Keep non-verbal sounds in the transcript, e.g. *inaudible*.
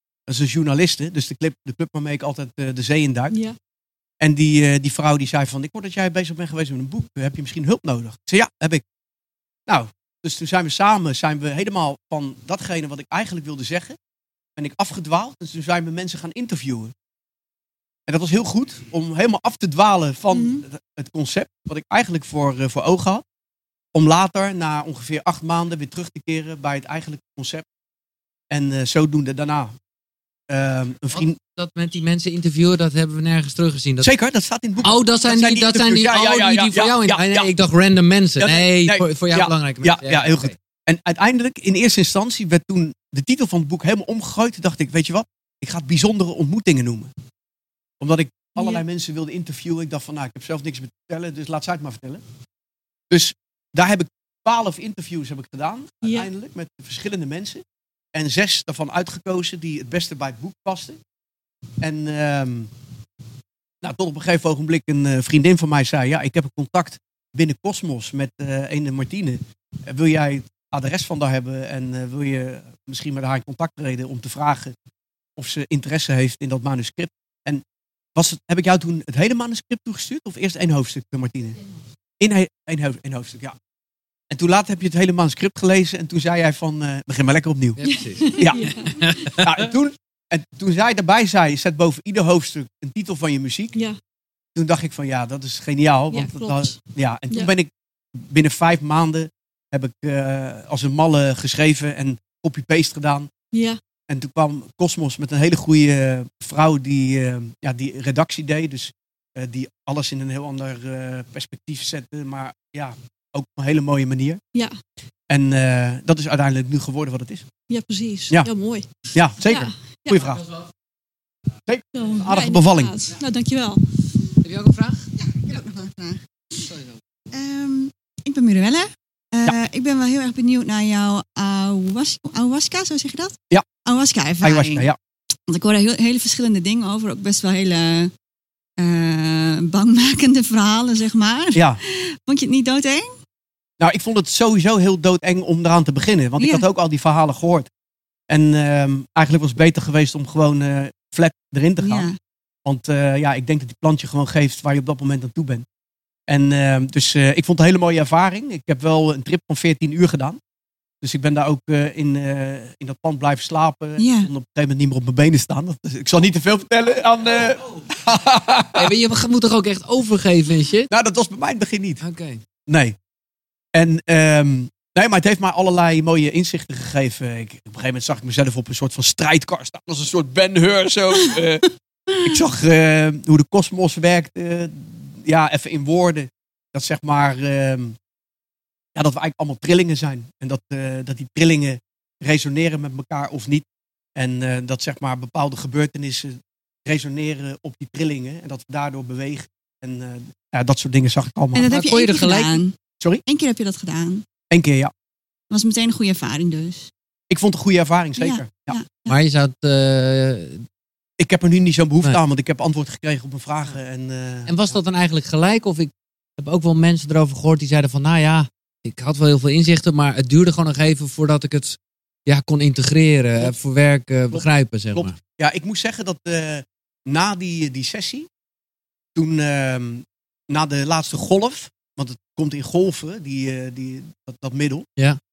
Dat is een journaliste, dus de club, de club waarmee ik altijd eh, de zee in duik. Ja. En die, eh, die vrouw die zei van, ik hoor dat jij bezig bent geweest met een boek. Heb je misschien hulp nodig? Ik zei, ja, heb ik. Nou, dus toen zijn we samen, zijn we helemaal van datgene wat ik eigenlijk wilde zeggen, ben ik afgedwaald. Dus toen zijn we mensen gaan interviewen. En dat was heel goed om helemaal af te dwalen van Mhm. het- het concept wat ik eigenlijk voor, eh, voor ogen had. Om later, na ongeveer acht maanden, weer terug te keren bij het eigenlijke concept. En eh, zodoende daarna ehm, een vriend. Dat met die mensen interviewen, dat hebben we nergens teruggezien. Dat... Zeker, dat staat in het boek. Oh, dat zijn die, dat zijn die, oh, die, die voor jou in. nee, ik dacht random mensen. Nee, nee, nee, voor, voor jou belangrijke ja, mensen. ja, heel goed. En uiteindelijk, in eerste instantie, werd toen de titel van het boek helemaal omgegooid. Toen dacht ik, weet je wat, ik ga het bijzondere ontmoetingen noemen. Omdat ik allerlei mensen wilde interviewen. Ik dacht van, nou, ik heb zelf niks meer te vertellen, dus laat zij het maar vertellen. Dus daar heb ik twaalf interviews heb ik gedaan, uiteindelijk, met verschillende mensen. En zes daarvan uitgekozen die het beste bij het boek pasten. En ehm, nou, tot op een gegeven ogenblik een eh, vriendin van mij zei, ja, ik heb een contact binnen Cosmos met eh een Martine. Eh, wil jij het adres van daar hebben en wil je misschien met haar in contact treden om te vragen of ze interesse heeft in dat manuscript? En was het, heb ik jou toen het hele manuscript toegestuurd of eerst één hoofdstuk, Martine? In één hoofdstuk, ja. En toen later heb je het hele manuscript gelezen en toen zei jij van, eh, begin maar lekker opnieuw. Ja, precies. *laughs* Ja. Ja, en, toen, en toen zij daarbij zei, zet boven ieder hoofdstuk een titel van je muziek. Ja, Toen dacht ik van ja, dat is geniaal. ja Want dat- klopt. ja, en toen Ja. ben ik binnen vijf maanden heb ik eh, als een malle geschreven en copy-paste gedaan. Ja, En toen kwam Cosmos met een hele goede vrouw die, eh, ja, die redactie deed. Dus eh, die alles in een heel ander eh, perspectief zette. Maar ja, ook op een hele mooie manier. Ja. En eh, dat is uiteindelijk nu geworden wat het is. ja, precies. Ja. Ja, mooi. Ja, zeker. Ja. Goeie vraag. Zo, Aardige ja, bevalling. Nou, dankjewel. Heb je ook een vraag? Ik heb ook nog een vraag. Ehm, ik ben Mirelle. Eh, Ik ben wel heel erg benieuwd naar jouw ayahuas- ayahuasca, zo zeg je dat? Ja. Ayahuasca-ervaring. Ayahuasca, ja. Want ik hoor daar heel, hele verschillende dingen over. Ook best wel hele eh, bangmakende verhalen, zeg maar. ja. Vond je het niet doodeng? Nou, ik vond het sowieso heel doodeng om eraan te beginnen. Want ik had ook al die verhalen gehoord. En ehm, eigenlijk was het beter geweest om gewoon flat erin te gaan. Ja. Want eh, ja, ik denk dat die plant je gewoon geeft waar je op dat moment aan toe bent. En ehm, dus eh, ik vond het een hele mooie ervaring. Ik heb wel een trip van 14 uur gedaan. Dus ik ben daar ook in, in dat pand blijven slapen. Ja. Ik kon op een gegeven moment niet meer op mijn benen staan. Ik zal niet te veel vertellen aan... Hey, je moet toch ook echt overgeven en shit? nou, dat was bij mij in het begin niet. Oké. Nee. En ehm, nee, maar het heeft mij allerlei mooie inzichten gegeven. Ik, op een gegeven moment zag ik mezelf op een soort van strijdkar staan. Als een soort Ben Hur zo. *laughs* Eh, ik zag eh, hoe de kosmos werkt. eh, ja, even in woorden. Dat zeg maar... ehm, ja, dat we eigenlijk allemaal trillingen zijn. En dat, eh, dat die trillingen resoneren met elkaar of niet. En eh, dat zeg maar bepaalde gebeurtenissen resoneren op die trillingen. En dat we daardoor bewegen. En eh, ja, dat soort dingen zag ik allemaal. En dat Maar heb je je er gelijk- gedaan. Sorry? Eén keer heb je dat gedaan. Eén keer, ja. Dat was meteen een goede ervaring dus. Ik vond het een goede ervaring, zeker. Ja. Ja. ja. Maar je zou het... eh, Ik heb er nu niet zo'n behoefte Nee. aan, want ik heb antwoord gekregen op mijn vragen. En, eh, En was dat dan eigenlijk gelijk? Of ik heb ook wel mensen erover gehoord die zeiden van, nou ja, ik had wel heel veel inzichten, maar het duurde gewoon nog even voordat ik het ja, kon integreren, Klopt. eh, verwerken, begrijpen, zeg Klopt. maar. Ja, ik moet zeggen dat eh, na die, die sessie, toen ehm, na de laatste golf, want het komt in golven, die, eh, die, dat, dat middel. Ja.